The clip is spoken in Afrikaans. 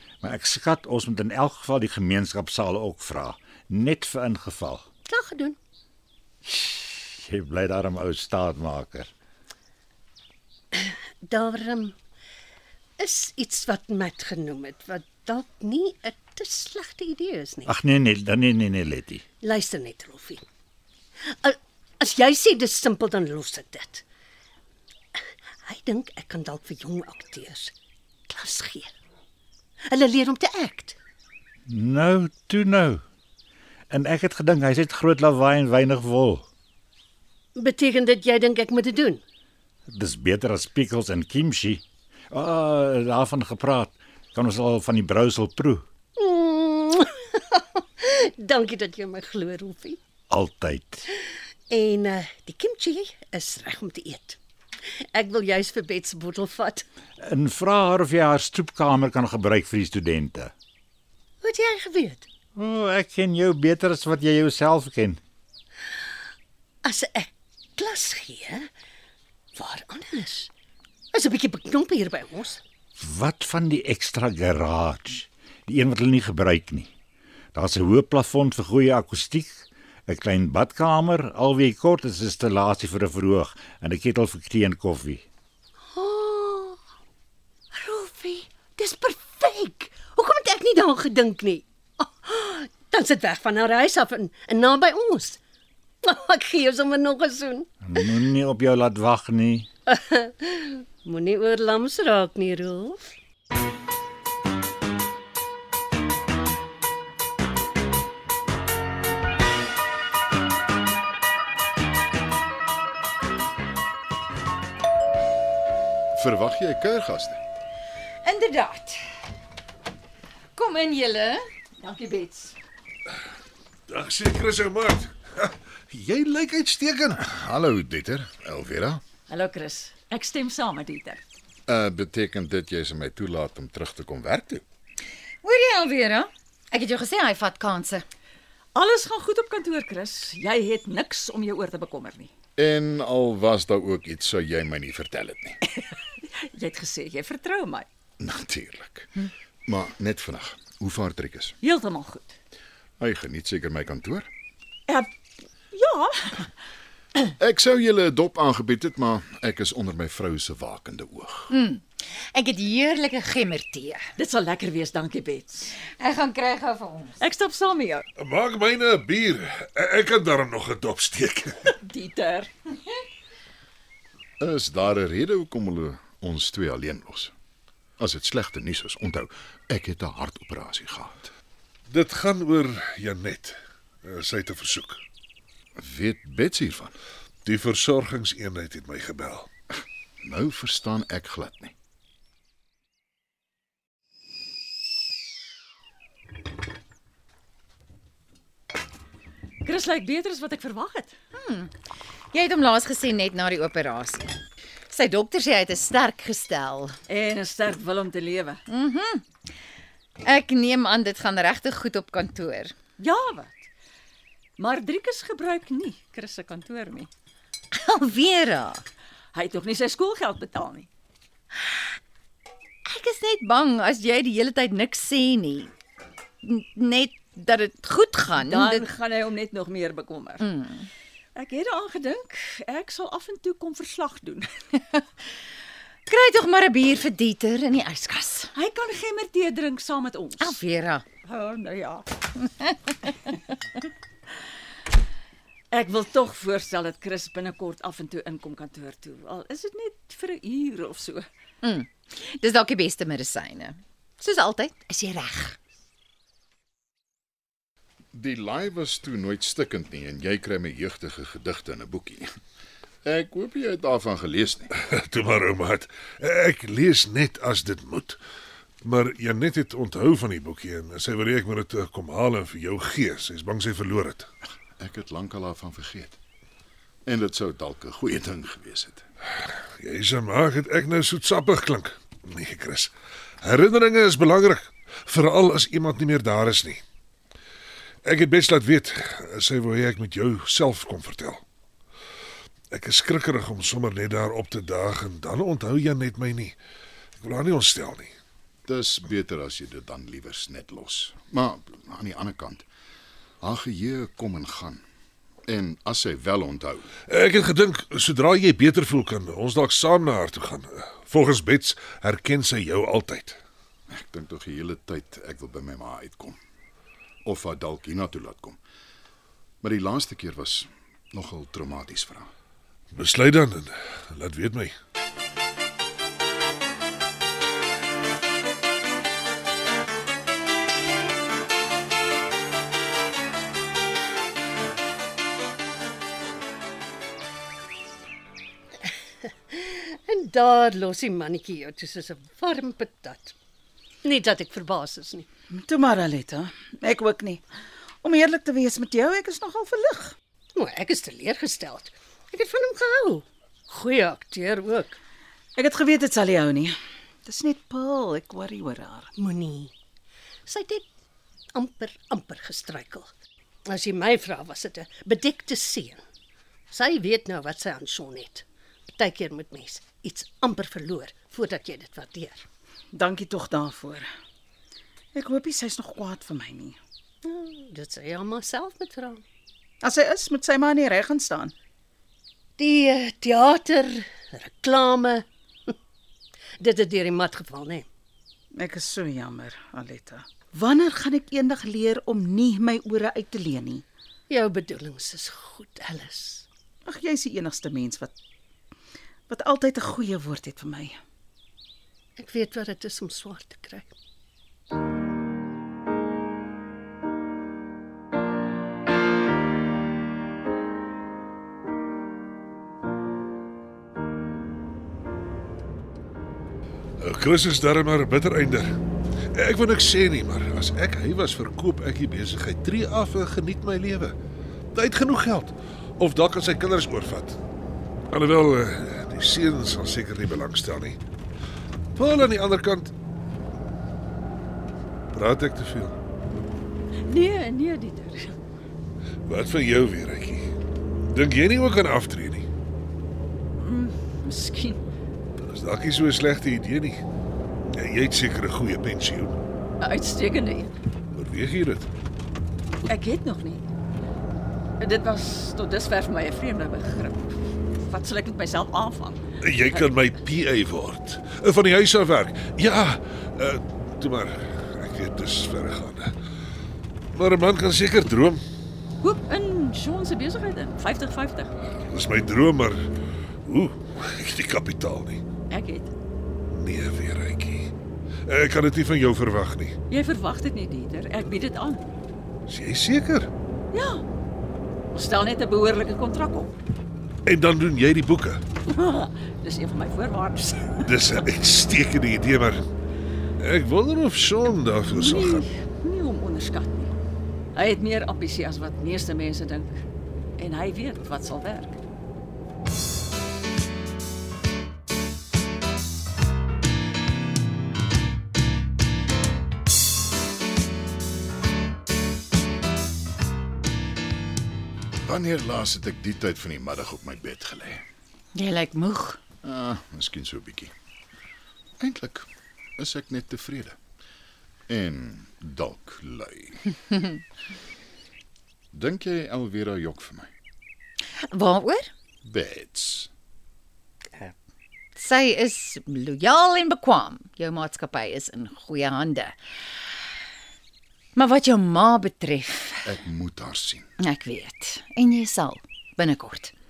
Maar ek skat ons moet in elk geval die gemeenskapsaal ook vra, net vir ingeval. Klaar gedoen. Jy bly daarom ou staatmaker. Daarom is iets wat Matt genoem het wat dalk nie 'n te slegte idee is nie. Ag nee nee, dan nee nee nee Letty. Luister net, Rolfie. A- As jy sê dis simpel dan los ek dit. Hy dink ek kan dalk vir jong akteurs klas gee. Hulle leer om te act. Nou, toe nou. En ek het gedink hy's net groot lawaai en weinig wol. Beteken dit jy dink ek moet dit doen? Dis beter as pickles en kimchi. Ah, oh, daarvan gepraat. Kan ons al van die brousel proe? Mm. Dankie dat jy my glo, Rolfie. Altyd. En uh, die kimchi is reg om te eet. Ek wil juis vir Bet se bottel vat. En vra haar of jy haar stoepkamer kan gebruik vir die studente. Wat jy geweet? O, oh, ek ken jou beter as wat jy jouself ken. As ek klas gee, waar anders? Is 'n bietjie beknop hier by ons. Wat van die ekstra garage? Die een wat hulle nie gebruik nie. Daar's 'n hoë plafon vir goeie akoestiek, 'n klein badkamer, alweer kort is 'n installasie vir 'n verhoog en 'n ketel vir tee en koffie. Oh, Rolfie, dis perfek. Hoekom het ek nie daaraan gedink nie? Oh, dan sit weg van haar huis af en, en na by ons. Oh, ek gee jou sommer nog 'n soen. Moenie op jou laat wag nie. Moenie oor lams raak nie, Rolf. Verwag jy kuiergaste? Inderdaad. Kom in julle. Dankie Bets. Ag sê Chris ou maat. Jy lyk uitstekend. Hallo Dieter, Elvira. Hallo Chris. Ek stem saam met Dieter. Uh beteken dit jy is my toelaat om terug te kom werk toe? Hoor jy alweer, hè? Ek het jou gesê hy vat kansse. Alles gaan goed op kantoor, Chris. Jy het niks om jou oor te bekommer nie. En al was daar ook iets sou jy my nie vertel het nie. Jy het gesê jy vertrou my. Natuurlik. Maar net vinnig. Hoe vaar Trikus? Heeltemal goed. Hy geniet seker my kantoor. Uh, ja, Ek sou julle 'n dop aangebied het, maar ek is onder my vrou se wakende oog. Ek het heerlike gemmertee. dit sal lekker wees, dankie Bets. Ek gaan kry gou vir ons. Ek stap saam met jou, Maak myne 'n bier. E- Ek kan daarom nog 'n dop steek. Dieter. Is daar 'n rede hoekom hulle ons twee alleen los? As dit slegte nuus is, onthou, ek het 'n hartoperasie gehad. Dit gaan oor Janet. Eh, Sy het 'n versoek. Weet Betsy hiervan? Die versorgingseenheid het my gebel. Nou verstaan ek glad nie. Chris lyk beter as wat ek verwag het. Jy het hom laas gesien net na die operasie. Sy dokter sê hy het 'n sterk gestel. En 'n sterk wil om te lewe. Ek neem aan dit gaan regtig goed op kantoor. Ja, wat? Maar Driekus gebruik nie Chris se kantoor nie. Alvera, Hy het nog nie sy skoolgeld betaal nie. ek is net bang as jy die hele tyd niks sê nie. N net dat dit goed gaan. Dan dit, gaan hy hom net nog meer bekommer. Mm. Ek het daaraan gedink, ek sal af en toe kom verslag doen. kry tog maar 'n bier vir Dieter in die yskas. hy kan gemmertee drink saam met ons. Alvera, Oh, nou ja. ek wil tog voorstel dat Chris binnekort af en toe inkom kantoor toe. Al is dit net vir 'n uur of so. dis dalk die beste medisyne. Soos altyd, is jy reg. Die laai was toe nooit stikkend nie en jy kry my jeugtige gedigte in 'n boekie. Ek hoop jy het daarvan gelees nie. Toe maar ou maat. Ek lees net as dit moet. Maar Janet het onthou van die boekie en sy wil hê ek moet dit eh, kom haal en vir jou gee. Sy's bang sy verloor dit. Ek het lankal daarvan vergeet. En dit sou dalk 'n goeie ding gewees het. Jy se maak dit ek nou soetsappig klink. Nee, Chris. Herinneringe is belangrik, veral as iemand nie meer daar is nie. Ek het bes laat weet sy wou hê ek moet jou self kom vertel. Ek is skrikkerig om sommer net daar op te daag en dan onthou jy net my nie. Ek wil haar nie ontstel nie. Dis beter as jy dit dan liewer net los. Maar aan die ander kant, haar geheue kom en gaan. En as sy wel onthou, Ek het gedink sodra jy beter voel kan ons dalk saam na haar toe gaan. Volgens Bets herken sy jou altyd. ek dink tog die hele tyd ek wil by my ma uitkom of haar dalk hiernatoe laat kom. Maar die laaste keer was nogal traumaties vir haar. Besluit dan en laat weet my. En daar los die mannetjie jou toe soos 'n warm patat. Nie dat ek verbaas is nie. Toe maar Aletta, ek ook nie. Om eerlik te wees met jou, ek is nogal verlig. Maar ek is teleurgesteld. Ek het van hom gehou. Goeie akteur ook. Ek het geweet dit sal nie hou nie. Dis net Paul, ek worry oor haar. Moenie. Sy het net amper amper gestruikel. As jy my vra, was dit 'n bedekte seën. Sy weet nou wat sy aan son het. Partykeer moet mens iets amper verloor voordat jy dit waardeer. Dankie tog daarvoor. Ek hoop nie sy's nog kwaad vir my nie. Nou, dit sê jy alself met vra. As sy is, moet sy maar nie reg gaan staan. Die eh, teater, reklame. dit het deur die mat geval, né? Nee. Ek is so jammer, Aletta. Wanneer gaan ek eendag leer om nie my ore uit te leen nie? Jou bedoelings is goed, Alice. Ag, jy's die enigste mens wat wat altyd 'n goeie woord het vir my. Ek weet wat dit is om swaar te kry. Chris is darm maar 'n bitter einder. Ek wil niks sê nie, maar as ek hy was, verkoop ek die besigheid tree af en geniet my lewe. Hy het genoeg geld of dalk kan sy kinders oorvat. Alhoewel eh, die seun sal seker nie belangstel nie. Paul aan die ander kant praat ek te veel. Nee, nee Dieter. Wat van jou weer, Ekkie? Dink jy nie ook aan aftree nie? Miskien. Dis dalk nie so 'n slegte idee nie. Ja, Jy het seker 'n goeie pensioen. 'n Uitstekende een. Oorweeg jy dit? Ek het nog nie. Dit was tot dusver vir my 'n vreemde begrip. Wat sal ek met myself aanvang? Jy kan my PA word. Eh, Van die huis af werk. Ja, uh, toe maar. Ek weet dis verregaande. Maar 'n man kan seker droom. Hoop in Sean se besigheid in 50-50. Dis my droom, maar ooh, ek het nie kapitaal nie. Ek het. Nee, weer rykie. Ek kan dit nie van jou verwag nie. Jy verwag dit nie, Dieter. Ek bied dit aan. Is jy seker? Ja. Ons stel net 'n behoorlike kontrak op. Ah, En dan doen jy die boeke. Dis een van my voorwaardes. Dis 'n uitstekende idee, maar ek wonder of Sean daarvoor sal gaan. Nee, nie om onderskat nie. Hy het meer ambisie as wat meeste mense dink en hy weet wat sal werk. Wanneer laas het ek die tyd van die middag op my bed gelê? Jy lyk moeg. Ah, miskien so 'n bietjie. Eintlik is ek net tevrede. En dalk lui. Dink jy Elvira jok vir my? Waaroor? Bets. Sy is lojaal en bekwam. Jou maatskappy is in goeie hande. Maar wat jou ma betref, Ek moet haar sien. ek weet, en jy sal binnekort.